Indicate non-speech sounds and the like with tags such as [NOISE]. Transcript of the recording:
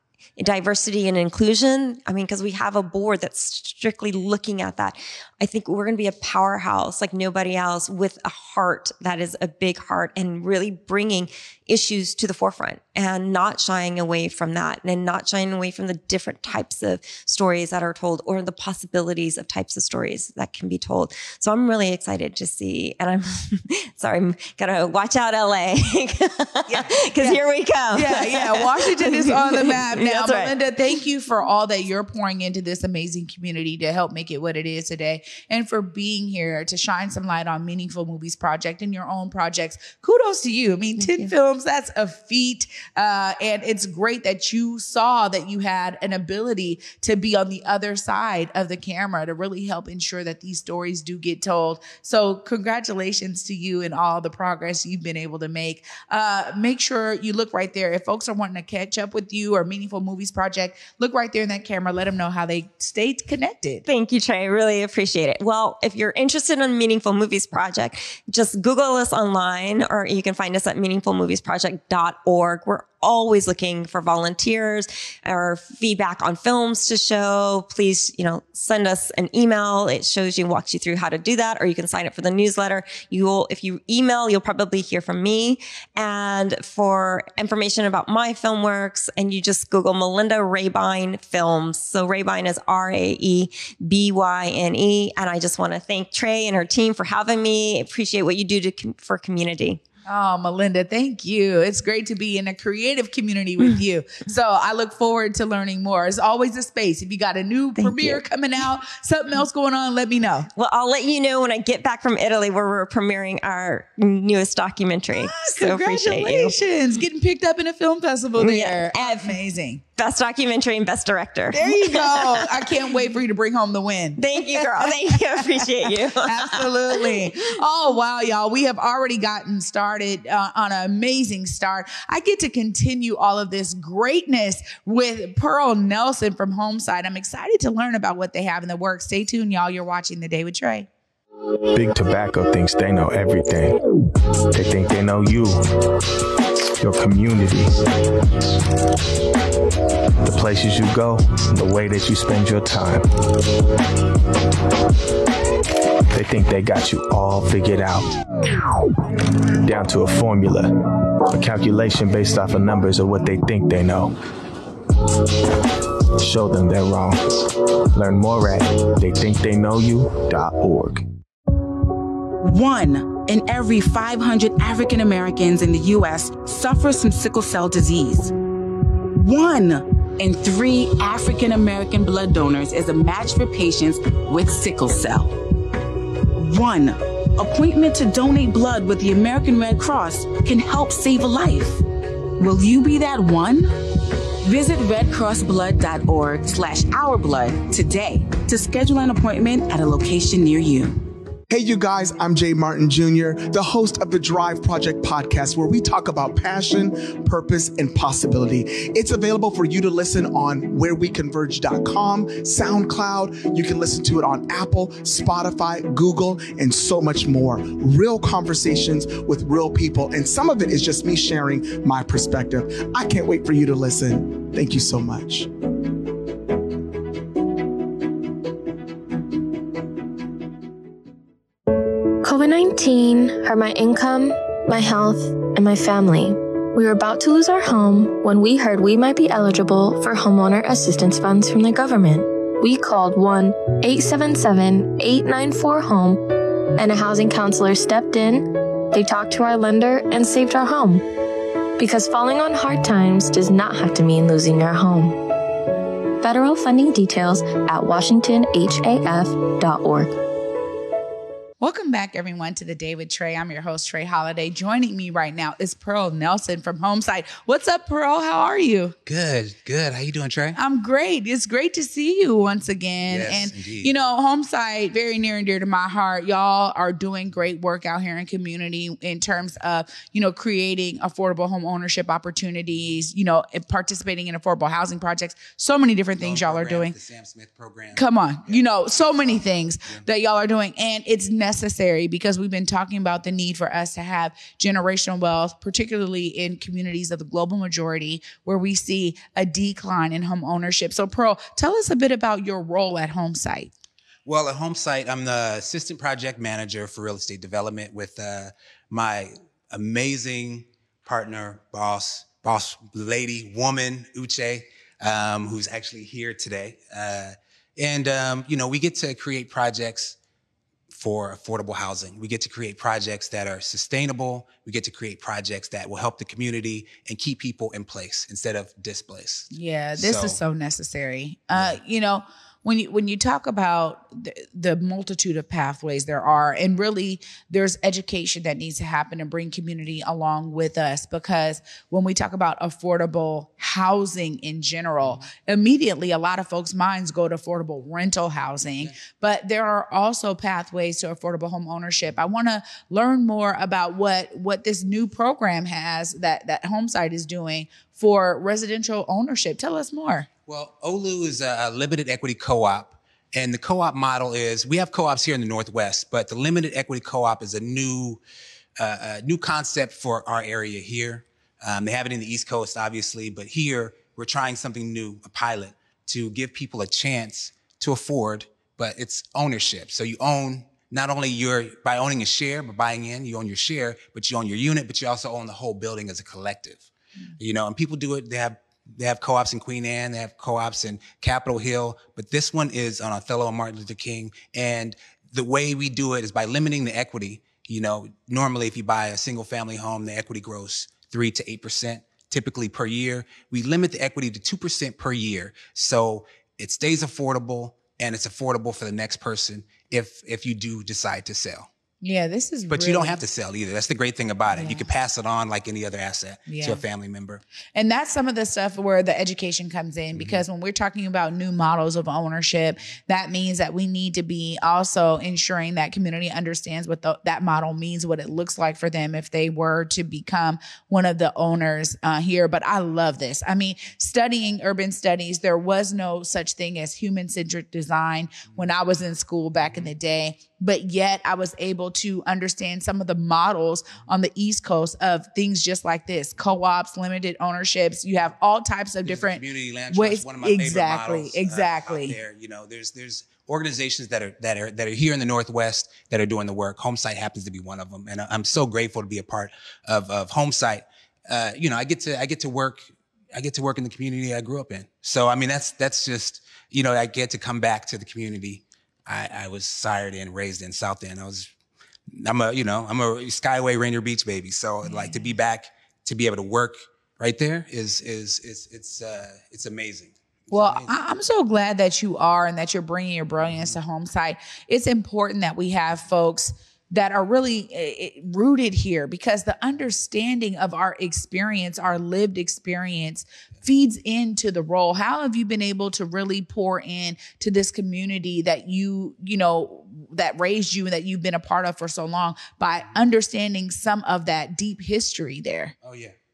diversity and inclusion. I mean, because we have a board that's strictly looking at that. I think we're going to be a powerhouse like nobody else with a heart that is a big heart and really bringing issues to the forefront and not shying away from that and not shying away from the different types of stories that are told or the possibilities of types of stories that can be told. So I'm really excited to see. And I'm [LAUGHS] sorry, I'm to watch out LA [LAUGHS] because yeah, yeah. here we come. Yeah, yeah. Washington is on the map [LAUGHS] now. That's Melinda, thank you for all that you're pouring into this amazing community to help make it what it is today and for being here to shine some light on Meaningful Movies Project and your own projects. Kudos to you. I mean, thank 10 you. films, that's a feat. Uh, and it's great that you saw that you had an ability to be on the other side of the camera to really help ensure that these stories do get told. So, congratulations to you and all the progress you've been able to make. Uh, make sure you look right there. If folks are wanting to catch up with you or Meaningful Movies Project, look right there in that camera. Let them know how they stay connected. Thank you, Trae. Really appreciate it. Well, if you're interested in Meaningful Movies Project, just Google us online or you can find us at meaningfulmoviesproject.org. We're always looking for volunteers or feedback on films to show. Please, you know, send us an email. It shows you, walks you through how to do that, or you can sign up for the newsletter. You will, if you email, you'll probably hear from me. And for information about my film works, and you just Google Melinda Raebyne Films. So Raebyne is R-A-E-B-Y-N-E. And I just want to thank Trae and her team for having me. Appreciate what you do to, for community. Oh, Melinda, thank you. It's great to be in a creative community with you. So I look forward to learning more. It's always a space. If you got a new thank premiere you. coming out, something else going on, let me know. Well, I'll let you know when I get back from Italy where we're premiering our newest documentary. Ah, so congratulations. Getting picked up in a film festival there. Yeah. Amazing. Best documentary and best director. There you go. I can't wait for you to bring home the win. Thank you, girl. Thank you. I appreciate you. [LAUGHS] Absolutely. Oh, wow, y'all. We have already gotten started uh, on an amazing start. I get to continue all of this greatness with Pearl Nelson from Homesight. I'm excited to learn about what they have in the works. Stay tuned, y'all. You're watching The Day with Trae. Big Tobacco thinks they know everything. They think they know you your community, the places you go, the way that you spend your time. They think they got you all figured out, down to a formula, a calculation based off of numbers of what they think they know. Show them they're wrong. Learn more at theythinktheyknowyou.org. One in every 500 African Americans in the U.S. suffers from sickle cell disease. One in three African American blood donors is a match for patients with sickle cell. One appointment to donate blood with the American Red Cross can help save a life. Will you be that one? Visit redcrossblood.org slash ourblood today to schedule an appointment at a location near you. Hey, you guys, I'm Jay Martin Jr., the host of the Drive Project podcast, where we talk about passion, purpose, and possibility. It's available for you to listen on whereweconverge.com, SoundCloud. You can listen to it on Apple, Spotify, Google, and so much more. Real conversations with real people. And some of it is just me sharing my perspective. I can't wait for you to listen. Thank you so much. COVID 19 hurt my income, my health, and my family. We were about to lose our home when we heard we might be eligible for homeowner assistance funds from the government. We called 1 877 894 HOME, and a housing counselor stepped in. They talked to our lender and saved our home. Because falling on hard times does not have to mean losing your home. Federal funding details at washingtonhaf.org. Welcome back, everyone, to the Day with Trae. I'm your host, Trae Holiday. Joining me right now is Pearl Nelson from Homesight. What's up, Pearl? How are you? Good, good. How you doing, Trae? I'm great. It's great to see you once again. Yes, and indeed. you know, Homesight, very near and dear to my heart. Y'all are doing great work out here in community in terms of, you know, creating affordable home ownership opportunities, you know, participating in affordable housing projects. So many different things y'all are doing. The Sam Smith program. Come on. You know, so many things that y'all are doing. And it's necessary because we've been talking about the need for us to have generational wealth, particularly in communities of the global majority where we see a decline in home ownership. So, Pearl, tell us a bit about your role at Homesight. Well, at Homesight, I'm the assistant project manager for real estate development with uh, my amazing partner, boss, boss lady, woman, Uche, um, who's actually here today. Uh, and, um, you know, we get to create projects for affordable housing. We get to create projects that are sustainable. We get to create projects that will help the community and keep people in place instead of displaced. Yeah, this So- is so necessary. Uh, you know, when you when you talk about the, the multitude of pathways there are, and really there's education that needs to happen and bring community along with us because when we talk about affordable housing in general, mm-hmm. immediately a lot of folks' minds go to affordable rental housing, but there are also pathways to affordable home ownership. I want to learn more about what what this new program has that that Homesight is doing for residential ownership. Tell us more. Well, Olu is a, limited equity co-op. And the co-op model is we have co-ops here in the Northwest, but the limited equity co-op is a new, uh, a new concept for our area here. Um, they have it in the East Coast, obviously, but here we're trying something new, a pilot, to give people a chance to afford, but it's ownership. So you own not only your by owning a share, but buying in, you own your share, but you own your unit, but you also own the whole building as a collective. You know, and people do it. They have they have co-ops in Queen Anne, they have co-ops in Capitol Hill, but this one is on Othello and Martin Luther King. And the way we do it is by limiting the equity. You know, normally if you buy a single family home, the equity grows three to eight percent typically per year. We limit the equity to two percent per year. So it stays affordable and it's affordable for the next person if if you do decide to sell. Yeah, this is. But you don't have to sell either. That's the great thing about it. You can pass it on like any other asset to a family member. And that's some of the stuff where the education comes Mm-hmm. in because when we're talking about new models of ownership, that means that we need to be also ensuring that community understands what the, that model means, what it looks like for them if they were to become one of the owners uh, here. But I love this. I mean, studying urban studies, there was no such thing as human centric design when I was in school back in the day. But yet I was able to understand some of the models on the East Coast of things just like this co-ops, limited ownerships. You have all types of different community land ways. one of my exactly, favorite models, uh, exactly. out there, you know, there's there's organizations that are that are that are here in the Northwest that are doing the work. Homesight happens to be one of them, and I'm so grateful to be a part of of Homesight. Uh, you know, I get to I get to work I get to work in the community I grew up in. So I mean, that's that's just you know, I get to come back to the community I, I was sired and raised in South End. I was I'm a you know I'm a Skyway Rainier Beach baby. So like to be back to be able to work right there is is is it's uh it's amazing. Well, I'm so glad that you are and that you're bringing your brilliance to Homesight. It's important that we have folks that are really eh, eh, rooted here because the understanding of our experience, our lived experience, feeds into the role. How have you been able to really pour in to this community that you, you know, that raised you and that you've been a part of for so long by understanding some of that deep history there? Oh yeah.